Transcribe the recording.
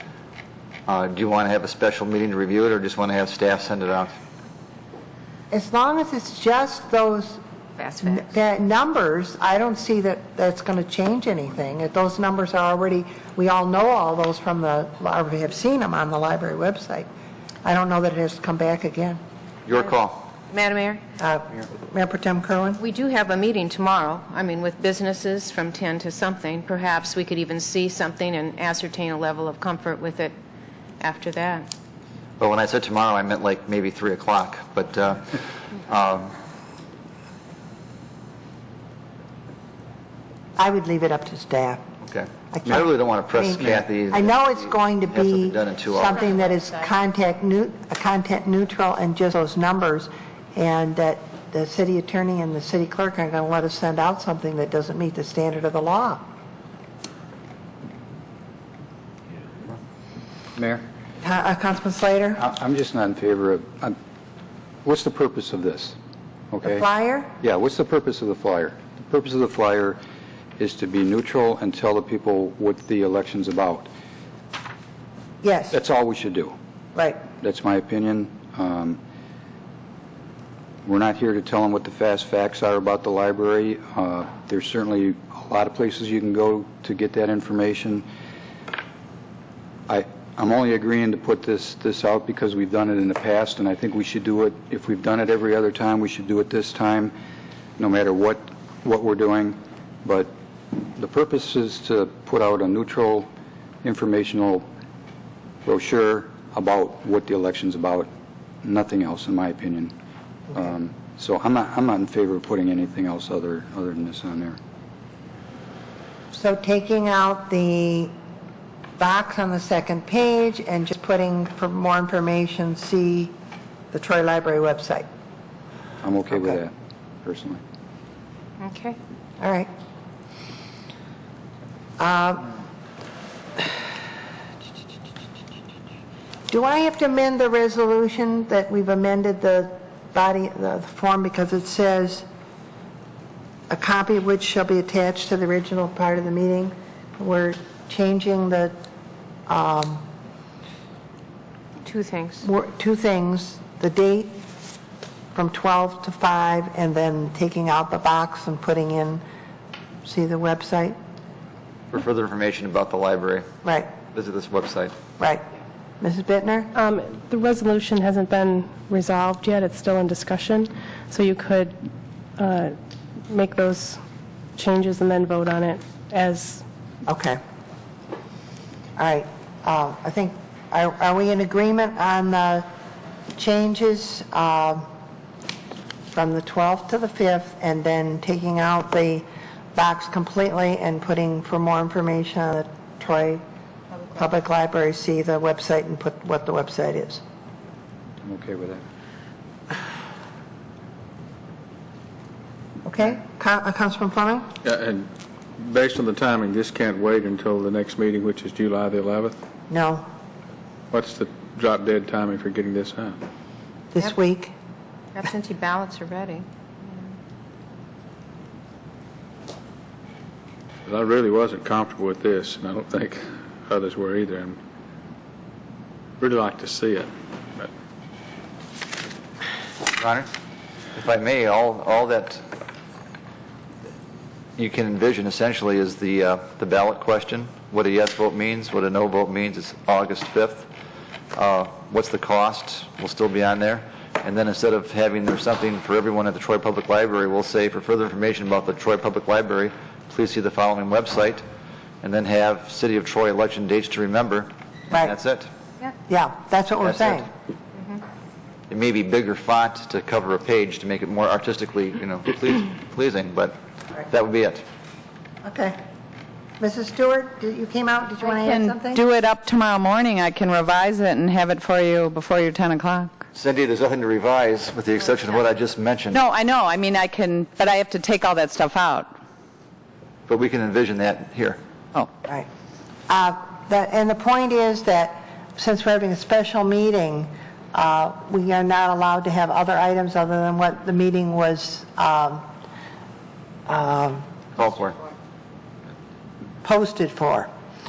uh, do you want to have a special meeting to review it, or just want to have staff send it out? As long as it's just those, Fast n- facts. the numbers, I don't see that that's going to change anything. If those numbers are already, we all know all those from the, or we have seen them on the library website. I don't know that it has to come back again. Your call. Madam Mayor, Uh, Mayor Pro Tem Kerwin? we do have a meeting tomorrow, I mean, with businesses from 10 to something. Perhaps we could even see something and ascertain a level of comfort with it after that. But when I said tomorrow, I meant like maybe 3 o'clock, but, uh, um, I would leave it up to staff. okay. I I can't- really don't want to press mean, Kathy. I know it's going to Have something be done in two hours. something that is contact new, content neutral and just those numbers, and that the city attorney and the city clerk aren't going to let us send out something that doesn't meet the standard of the law. Mayor? Con- uh, Councilman Slater? I- I'm just not in favor of, I'm- what's the purpose of this? The Okay? flyer? Yeah, what's the purpose of the flyer? The purpose of the flyer is to be neutral and tell the people what the election's about. Yes, That's all we should do. right. That's my opinion. Um, We're not here to tell them what the fast facts are about the library. Uh, There's certainly a lot of places you can go to get that information. I, I'm only agreeing to put this, this out because we've done it in the past, and I think we should do it, if we've done it every other time, we should do it this time, no matter what, what we're doing. But the purpose is to put out a neutral informational brochure about what the election's about, nothing else, in my opinion. Um, So I'm not, I'm not in favor of putting anything else other, other than this on there. So taking out the box on the second page and just putting, for more information, see the Troy Library website. I'm okay with Okay. that, personally. Okay. All right. Um, Do I have to amend the resolution that we've amended the body, the form, because it says, "A copy of which shall be attached to the original part of the meeting"? We're changing the, Two things. wor- two things, the date from 12 to 5, and then taking out the box and putting in, see the website? For further information about the library, Right. visit this website. Right. Mrs. Bittner? Um, The resolution hasn't been resolved yet, it's still in discussion, so you could uh, make those changes and then vote on it as Okay. All right. Uh, I think, are are we in agreement on the changes um, from the 12th to the 5th, and then taking out the box completely and putting for more information on the Troy Public Library, see the website and put what the website is? I'm okay with that. Okay? Coun- uh, Councilman Fleming? Yeah, And based on the timing, this can't wait until the next meeting, which is July the 11th. No, What's the drop dead timing for getting this out? this Yep. week? Absentee ballots are ready. But I really wasn't comfortable with this, and I don't think others were either. And Really like to see it, but Your Honor, if I may, all, all that you can envision essentially is the, uh, the ballot question, what a yes vote means, what a no vote means, it's August 5th. Uh, What's the cost, will still be on there. And then instead of having there's something for everyone at the Troy Public Library, we'll say, for further information about the Troy Public Library, please see the following website, and then have City of Troy election dates to remember. And Right. That's it. Yeah, that's what we're That's it. saying. It may be bigger font to cover a page to make it more artistically, you know, pleas- pleasing, but that would be it. Okay. Mrs. Stewart, did- you came out, did you want to add something? can do it up tomorrow morning. I can revise it and have it for you before your 10 o'clock. Cindy, there's nothing to revise with the exception of what I just mentioned, No, I know. I mean, I can, but I have to take all that stuff out. but we can envision that here. Oh. Right. Uh, that- And the point is that since we're having a special meeting, uh, we are not allowed to have other items other than what the meeting was um, Call for it. posted for.